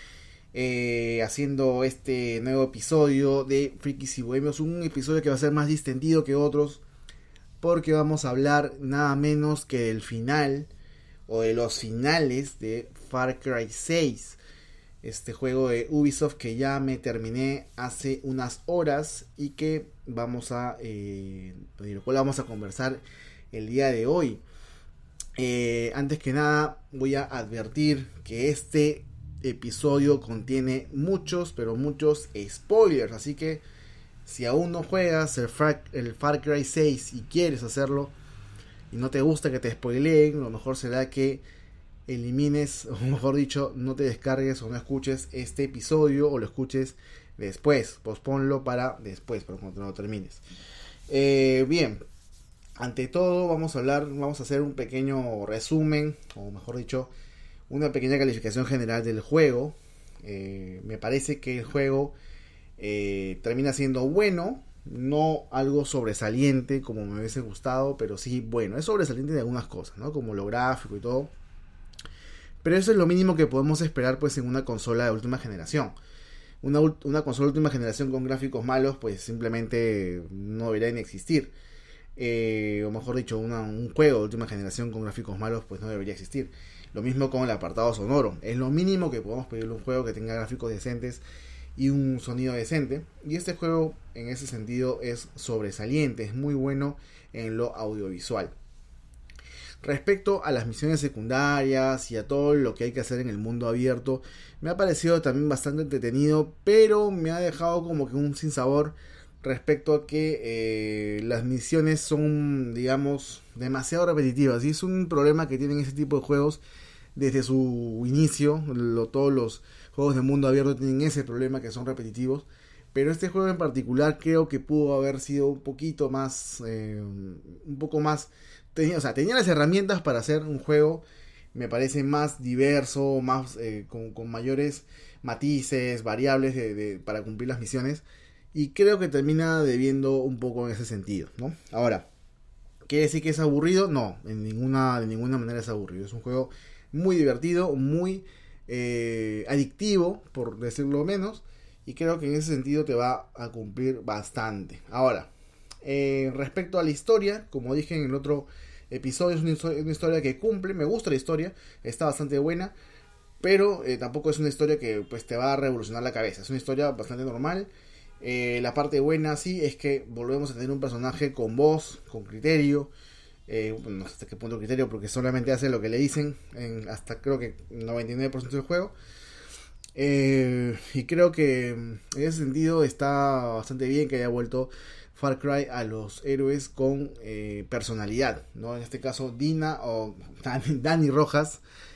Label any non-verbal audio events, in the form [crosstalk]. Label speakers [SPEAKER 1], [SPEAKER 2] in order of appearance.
[SPEAKER 1] eh, haciendo este nuevo episodio de Frikis y Bohemios. Un episodio que va a ser más distendido que otros, porque vamos a hablar nada menos que del final, o de los finales de Far Cry 6. Este juego de Ubisoft que ya me terminé hace unas horas y que vamos a, eh, de lo cual vamos a conversar el día de hoy. Eh, antes que nada, voy a advertir que este episodio contiene muchos, pero muchos spoilers. Así que si aún no juegas el Far, Cry 6 y quieres hacerlo y no te gusta que te spoileen, lo mejor será que elimines, [laughs] o mejor dicho, no te descargues o no escuches este episodio o lo escuches después. Posponlo para después, para cuando lo termines. Eh, bien, ante todo vamos a hablar, vamos a hacer un pequeño resumen, o mejor dicho, una pequeña calificación general del juego. Eh, me parece que el juego eh, termina siendo bueno, no algo sobresaliente como me hubiese gustado, pero sí bueno, es sobresaliente de algunas cosas, ¿no? Como lo gráfico y todo. Pero eso es lo mínimo que podemos esperar pues en una consola de última generación. Una, una consola de última generación con gráficos malos pues simplemente no debería ni existir. Eh, o mejor dicho, un juego de última generación con gráficos malos, pues no debería existir. Lo mismo con el apartado sonoro. Es lo mínimo que podemos pedirle a un juego que tenga gráficos decentes y un sonido decente. Y este juego, en ese sentido, es sobresaliente, es muy bueno en lo audiovisual. Respecto a las misiones secundarias y a todo lo que hay que hacer en el mundo abierto, me ha parecido también bastante entretenido, pero me ha dejado como que un sinsabor respecto a que eh, las misiones son, digamos, demasiado repetitivas. Y es un problema que tienen ese tipo de juegos desde su inicio. todos los juegos de mundo abierto tienen ese problema que son repetitivos. Pero este juego en particular creo que pudo haber sido un poquito más, eh, un poco más, tenía, o sea, tenía las herramientas para hacer un juego, me parece más diverso, más eh, con, mayores matices, variables para cumplir las misiones. Y creo que termina debiendo un poco en ese sentido, ¿no? Ahora, ¿quiere decir que es aburrido? No, en ninguna, de ninguna manera es aburrido. Es un juego muy divertido, muy eh, adictivo, por decirlo menos. Y creo que en ese sentido te va a cumplir bastante. Ahora, eh, respecto a la historia, como dije en el otro episodio, es una historia, que cumple. Me gusta la historia, está bastante buena. Pero eh, tampoco es una historia que pues, te va a revolucionar la cabeza. Es una historia bastante normal eh, la parte buena sí es que volvemos a tener un personaje con voz, con criterio. Eh, no sé hasta qué punto criterio, porque solamente hace lo que le dicen en hasta creo que 99% del juego. Eh, y creo que en ese sentido está bastante bien que haya vuelto Far Cry a los héroes con personalidad. ¿no? En este caso, Dina o [laughs] Dani Rojas